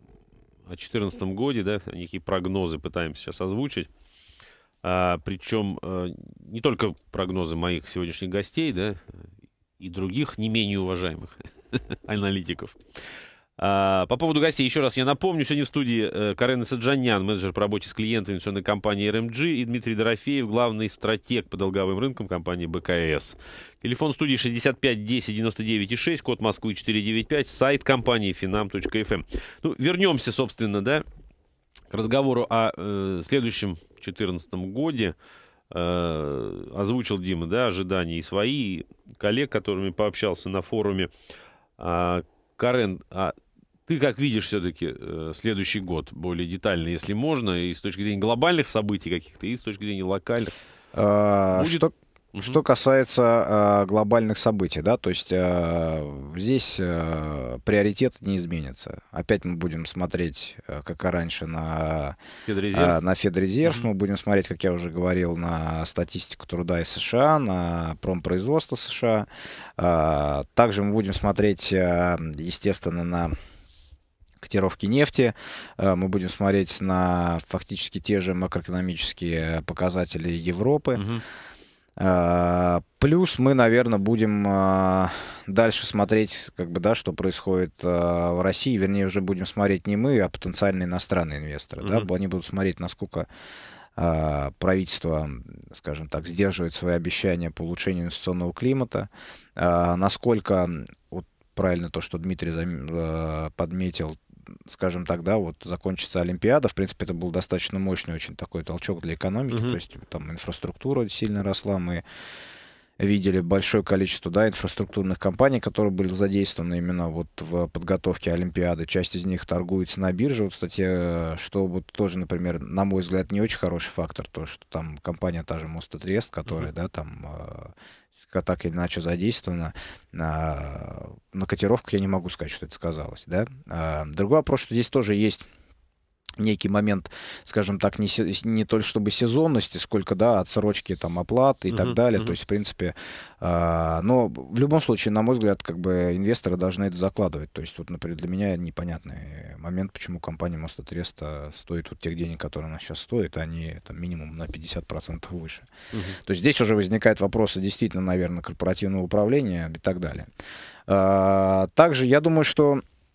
2014 годе, да, некие прогнозы пытаемся сейчас озвучить. А, причем а, не только прогнозы моих сегодняшних гостей, да, и других не менее уважаемых аналитиков. А, по поводу гостей, еще раз я напомню, сегодня в студии э, Карен Саджанян, менеджер по работе с клиентами инвестиционной компании РМГ, и Дмитрий Дорофеев, главный стратег по долговым рынкам компании БКС. Телефон студии 65 10 99 6, код Москвы 495, сайт компании finam.fm. Эм. Ну, вернемся, собственно, да, к разговору о э, следующем 2014 годе. Э, озвучил Дима, да, ожидания и свои, и коллег, которыми пообщался на форуме. А, Карен, а ты как видишь все-таки э, следующий год более детально, если можно, и с точки зрения глобальных событий каких-то, и с точки зрения локальных? А, Будет... Что, угу. что касается а, глобальных событий, да, то есть а, здесь а, приоритет не изменится. Опять мы будем смотреть, а, как и раньше, на Федрезерв, а, на Федрезерв. Угу. мы будем смотреть, как я уже говорил, на статистику труда из США, на промпроизводство США. А, также мы будем смотреть, а, естественно, на котировки нефти. Э, мы будем смотреть на фактически те же макроэкономические показатели Европы. Угу. Плюс мы, наверное, будем э, дальше смотреть, как бы, да, что происходит в России. Вернее, уже будем смотреть не мы, а потенциальные иностранные инвесторы. Mm-hmm. Да? Они будут смотреть, насколько правительство, скажем так, сдерживает свои обещания по улучшению инвестиционного климата, насколько, вот правильно то, что Дмитрий подметил, скажем так, да, вот закончится Олимпиада, в принципе, это был достаточно мощный очень такой толчок для экономики, mm-hmm. то есть там инфраструктура сильно росла, мы видели большое количество да, инфраструктурных компаний, которые были задействованы именно вот в подготовке Олимпиады. Часть из них торгуется на бирже. Вот, кстати, что вот тоже, например, на мой взгляд, не очень хороший фактор, то, что там компания та же Мостотрест, которая, mm-hmm. да, там э, так или иначе задействована. На, на котировках я не могу сказать, что это сказалось. Да? А, другой вопрос, что здесь тоже есть некий момент, скажем так, не, не только чтобы сезонности, сколько, да, отсрочки там оплаты и uh-huh, так далее. Uh-huh. То есть, в принципе, э, но в любом случае, на мой взгляд, как бы инвесторы должны это закладывать. То есть, вот, например, для меня непонятный момент, почему компания Мостотреста стоит вот тех денег, которые она сейчас стоит, а они там минимум на 50% выше. Uh-huh. То есть здесь уже возникают вопросы действительно, наверное, корпоративного управления и так далее. А, также я думаю, что